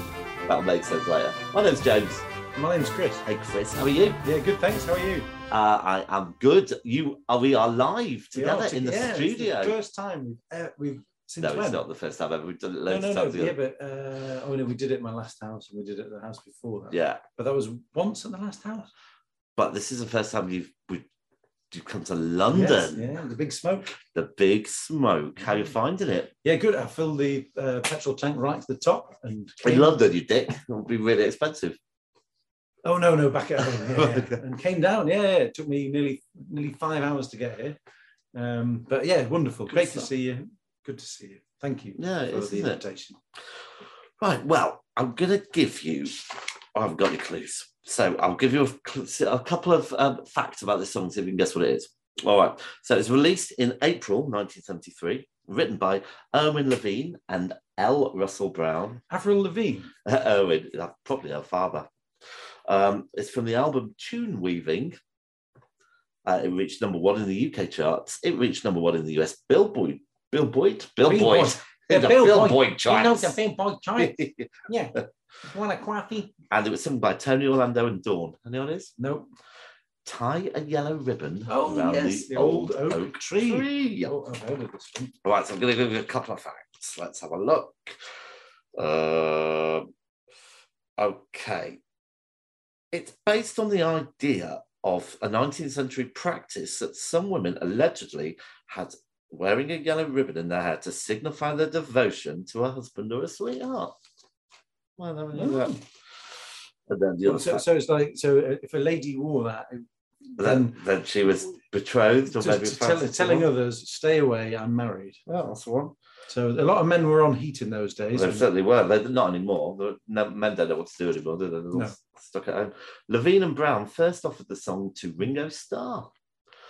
That'll make sense later. My name's James. My name's Chris. Hey Chris, how are you? Yeah, good. Thanks. How are you? Uh, I am good. You are we are live We are together in the together. It's studio. first time uh, we've since no, it's when? not the first time ever. We've done it no, loads no, of no. times. Yeah, together. but uh, oh no, we did it at my last house, and we did it at the house before that. yeah, but that was once at the last house. but this is the first time you've we, you've come to London. Yes, yeah, the big smoke. The big smoke. How you finding it? Yeah, good. I filled the uh, petrol tank right to the top, and In London, Oh, you dick. It'll be really expensive. Oh no, no, back at home. Yeah, Back yeah. and came down. Yeah, yeah, it took me nearly nearly five hours to get here. Um, but yeah, wonderful. Good Great to stuff. see you. Good to see you. Thank you Yeah, it for is, the isn't it? invitation. Right. Well, I'm going to give you. I haven't got any clues. So I'll give you a, cl- a couple of um, facts about this song, see if you can guess what it is. All right. So it's released in April 1973, written by Erwin Levine and L. Russell Brown. Avril Lavigne. Erwin, that's probably her father. Um, it's from the album Tune Weaving. Uh, it reached number one in the UK charts. It reached number one in the US Billboard. Billboard? Billboard. Yeah, The Billboard. Billboard charts. yeah. Want a coffee? and it was sung by Tony Orlando and Dawn. Anyone else? No. Tie a yellow ribbon Oh, around yes, the, old, oak, tree. Oh, I've heard of this one. All right, so I'm going to give you a couple of facts. Let's have a look. Um, okay. It's based on the idea of a 19th century practice that some women allegedly had wearing a yellow ribbon in their hair to signify their devotion to a husband or a sweetheart. Well, there we go. Oh. And then the other So, fact- so it's like so uh, if a lady wore that, it- then, then she was betrothed or just maybe to tell, fancied telling someone. others, stay away, I'm married. Yeah, that's the one. So a lot of men were on heat in those days. They and- certainly were. They're not anymore. They're- no- men don't know what to do anymore. do They? They're all No. stuck at home. Levine and Brown first offered the song to Ringo Starr,